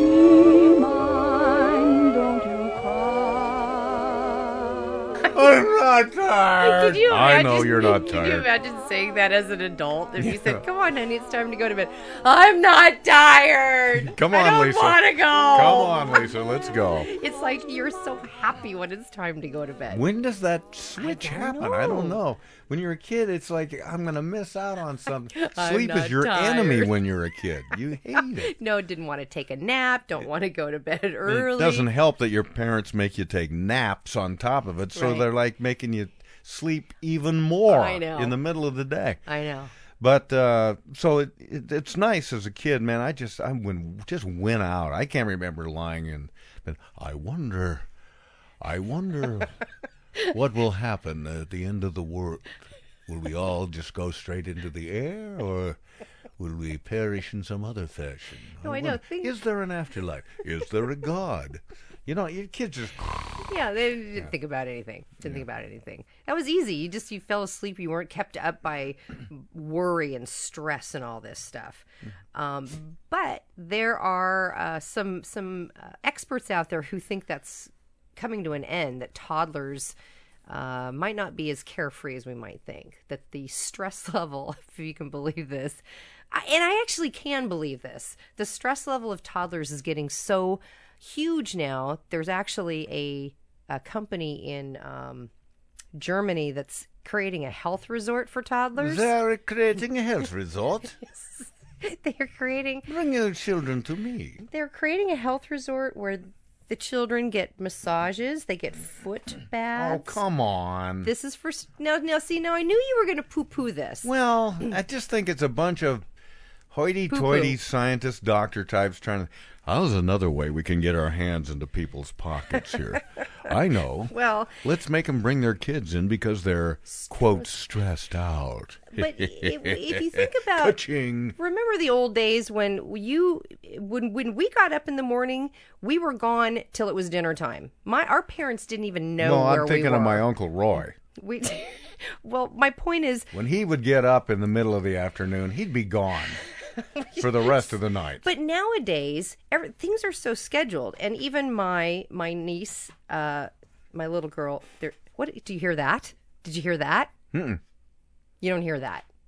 I'm not tired. Could you I imagine- know you're not Could you tired. imagine saying that as an adult? If you Yeah. said, "Come on, honey, it's time to go to bed," I'm not tired. Come I on, don't Lisa. wanna go. Come on, Lisa. Let's go. It's like you're so happy when it's time to go to bed. When does that switch happen? I don't know. When you're a kid, it's like I'm going to miss out on something. I'm Sleep not is your tired. enemy when you're a kid. You hate it. no, didn't want to take a nap. Don't want to go to bed early. It doesn't help that your parents make you take naps on top of it, so Right. they're like making you sleep even more I know. in the middle of the day. I know. But uh, so it, it, it's nice as a kid, man. I just I when, just went out. I can't remember lying in. But I wonder, I wonder what will happen at the end of the world. Will we all just go straight into the air, or will we perish in some other fashion? No, I wonder, know. Think- Is there an afterlife? Is there a God? You know, your kids just Yeah, they didn't think about anything. Didn't think about anything. That was easy. You just you fell asleep. You weren't kept up by worry and stress and all this stuff. Um, but there are uh, some some uh, experts out there who think that's coming to an end. That toddlers. Uh, might not be as carefree as we might think. That the stress level, if you can believe this, I, and I actually can believe this, the stress level of toddlers is getting so huge now. There's actually a, a company in um, Germany that's creating a health resort for toddlers. they're creating a health resort. They're creating Bring your children to me. they're creating a health resort where the children get massages, they get foot Oh baths. come on! This is for s- now. Now, see, now I knew you were going to poo-poo this. Well, I just think it's a bunch of hoity-toity Hmm. Poo-poo. scientist doctor types trying to. How's another way we can get our hands into people's pockets here? I know. Well- let's make them bring their kids in because they're quote stressed out. But i- if you think about- Ka-ching. Remember the old days when you when when we got up in the morning, we were gone till it was dinner time. My our parents didn't even know no, where I'm thinking we were. of my uncle Roy. We, well, my point is, When he would get up in the middle of the afternoon, he'd be gone for the rest of the night. but nowadays every, things are so scheduled, and even my my niece, uh, my little girl, there. What do you hear that? Did you hear that? Mm-mm. You don't hear that.